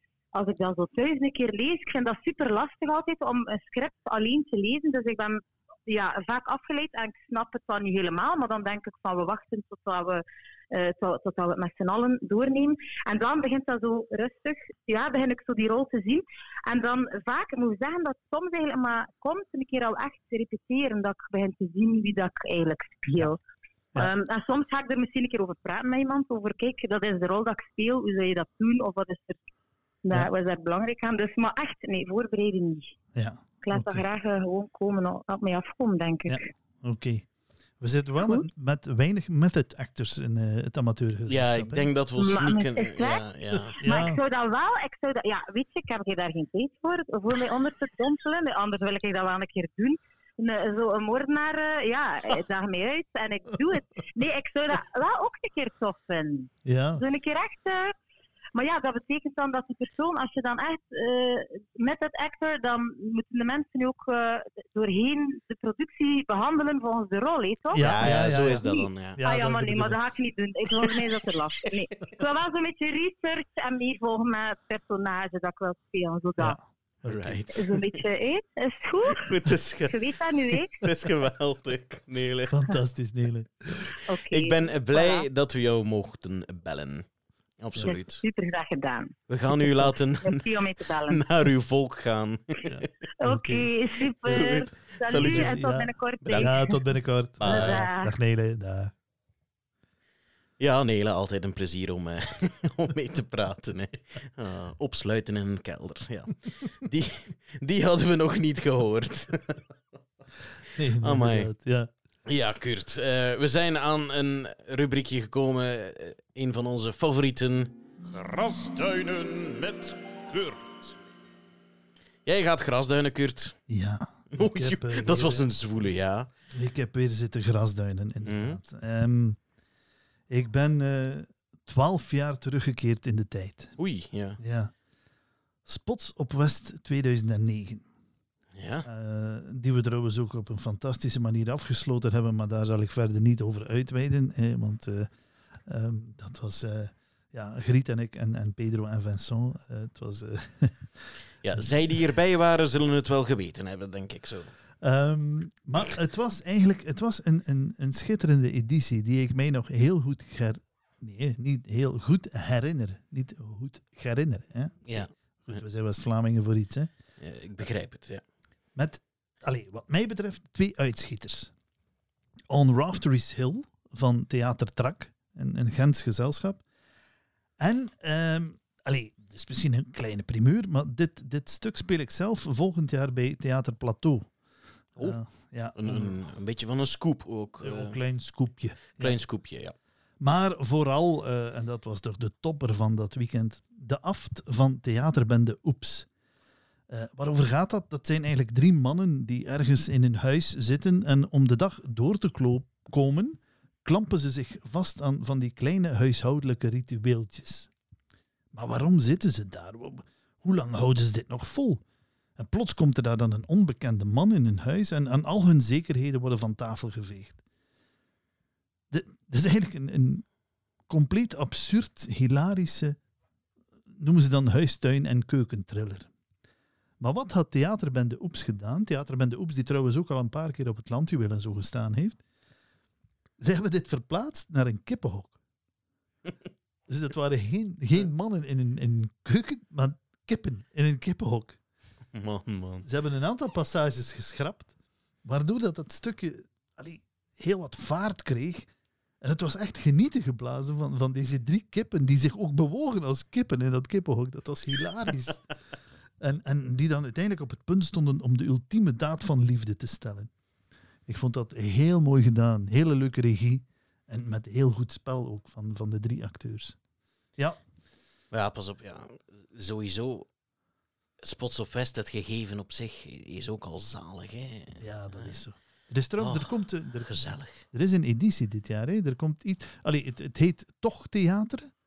als ik dan zo thuis een keer lees, ik vind dat super lastig altijd om een script alleen te lezen. Dus ik ben ja, vaak afgeleid en ik snap het dan niet helemaal, maar dan denk ik van we wachten totdat we, eh tot, totdat we het met z'n allen doornemen. En dan begint dat zo rustig, ja, begin ik zo die rol te zien. En dan vaak, ik moet zeggen dat soms eigenlijk maar komt een keer al echt te repeteren, dat ik begin te zien wie dat ik eigenlijk speel. Ja. Ehm, en soms ga ik er misschien een keer over praten met iemand, over kijk, dat is de rol dat ik speel, hoe zou je dat doen, of wat is er, nou, Ja. wat is daar belangrijk aan. Dus, maar echt, nee, voorbereiden niet. Ja, Ik laat dat graag eh, gewoon komen, op op mij afkomen, denk ik. Ja. oké. We zitten wel met, met weinig method actors in eh, het amateurgezelschap. Ja, ik denk dat we sneaken. het? Ja, ja. Maar ik zou dat wel, ik zou dat, ja, weet je, ik heb daar geen tijd voor, voor mij onder te dompelen. Anders wil ik dat wel een keer doen. Een, zo een moordenaar, eh, ja, ik daag mee uit en ik doe het. Nee, ik zou dat wel ook een keer tof vinden. Ja, Zo een keer echt... eh, maar ja, dat betekent dan dat die persoon, als je dan echt eh, met dat actor, dan moeten de mensen nu ook eh, doorheen de productie behandelen volgens de rol, hè, toch? Ja, ja, ja, zo ja. is dat dan. Ja. ja, ah ja, maar nee, maar dat ga ik niet doen. Ik volgens mij is dat te lastig. Nee. Ik wil wel zo'n beetje research en meevolgen met het personage dat ik wil spelen. Zodat. Ja. Right. Zo'n beetje, hé? Is het goed? Het is, ge- Je weet dat nu, hè? het is geweldig, Nele. Fantastisch, Nele. Oké. Ik ben blij Voilà. dat we jou mochten bellen. Absoluut. Super graag gedaan. We gaan u laten naar uw volk gaan. Oké, super. Salut Salutjes. en tot Ja. binnenkort. Bedankt. Ja, tot binnenkort. Bye. Dag. Dag Nele. Dag. Ja, Nele, altijd een plezier om, eh, om mee te praten. Hè. Ah, opsluiten in een kelder. Ja. Die, die hadden we nog niet gehoord. Nee, nee, Amai. Ja. Ja, Kurt. eh, we zijn aan een rubriekje gekomen. eh, een van onze favorieten. Grasduinen met Kurt. Jij gaat grasduinen, Kurt. ja. Heb, eh, dat weer, was een zwoele, ja. Ik heb weer zitten grasduinen, Mhm. inderdaad. Ehm, ik ben eh, twaalf jaar teruggekeerd in de tijd. Oei, ja. Ja. Spots op West 2009. Ja, Eh, die we trouwens ook op een fantastische manier afgesloten hebben, maar daar zal ik verder niet over uitweiden. hè, want eh, ehm, dat was eh, ja, Griet en ik en, en Pedro en Vincent. Het was, ja. Zij die hierbij waren, zullen het wel geweten hebben, denk ik zo. Ehm, maar het was eigenlijk het was een, een, een schitterende editie die ik mij nog heel goed her, nee, niet heel goed herinner. Niet goed herinner. Hè? Ja, Goed, we zijn West-Vlamingen voor iets. Hè? eh, ik begrijp het, ja. Met, allee, wat mij betreft, twee uitschieters. On Raftery's Hill van Theater Trak, een, een Gens gezelschap. En, ehm allee, het is misschien een kleine primeur, maar dit, dit stuk speel ik zelf volgend jaar bij Theater Plateau. Oh. Eh, ja, Een, een, een beetje van een scoop ook. Ja, eh, een klein scoopje. klein scoopje, ja. Maar vooral, eh, en dat was toch de topper van dat weekend, de aft van theaterbende Oeps. Eh, waarover gaat dat? Dat zijn eigenlijk drie mannen die ergens in een huis zitten en om de dag door te komen, klampen ze zich vast aan van die kleine huishoudelijke ritueeltjes. Maar waarom zitten ze daar? Hoe lang houden ze dit nog vol? En plots komt er daar dan een onbekende man in hun huis en, al hun zekerheden worden van tafel geveegd. Dit is eigenlijk een, een compleet absurd, hilarische, noemen ze dan huistuin- en keukentriller. Maar wat had Theaterbende Oeps gedaan? Theaterbende Oeps, die trouwens ook al een paar keer op het landjuweel en zo gestaan heeft. Ze hebben dit verplaatst naar een kippenhok. dus dat waren geen, geen mannen in een, in een keuken, maar kippen in een kippenhok. Man, man. Ze hebben een aantal passages geschrapt, waardoor dat het stukje allee, heel wat vaart kreeg. En het was echt genieten geblazen van, van deze drie kippen, die zich ook bewogen als kippen in dat kippenhok. Dat was hilarisch. en, en die dan uiteindelijk op het punt stonden om de ultieme daad van liefde te stellen. Ik vond dat heel mooi gedaan. Hele leuke regie. En met heel goed spel ook van, van de drie acteurs. Ja, Maar ja, pas op, ja. Sowieso, Spots op West, het gegeven op zich, is ook al zalig, hè. ja dat is zo. Er, is trouwens, Oh, er, komt, er, Gezellig. Er is een editie dit jaar. Hè. Er komt iets. Allee, het, het heet toch theater,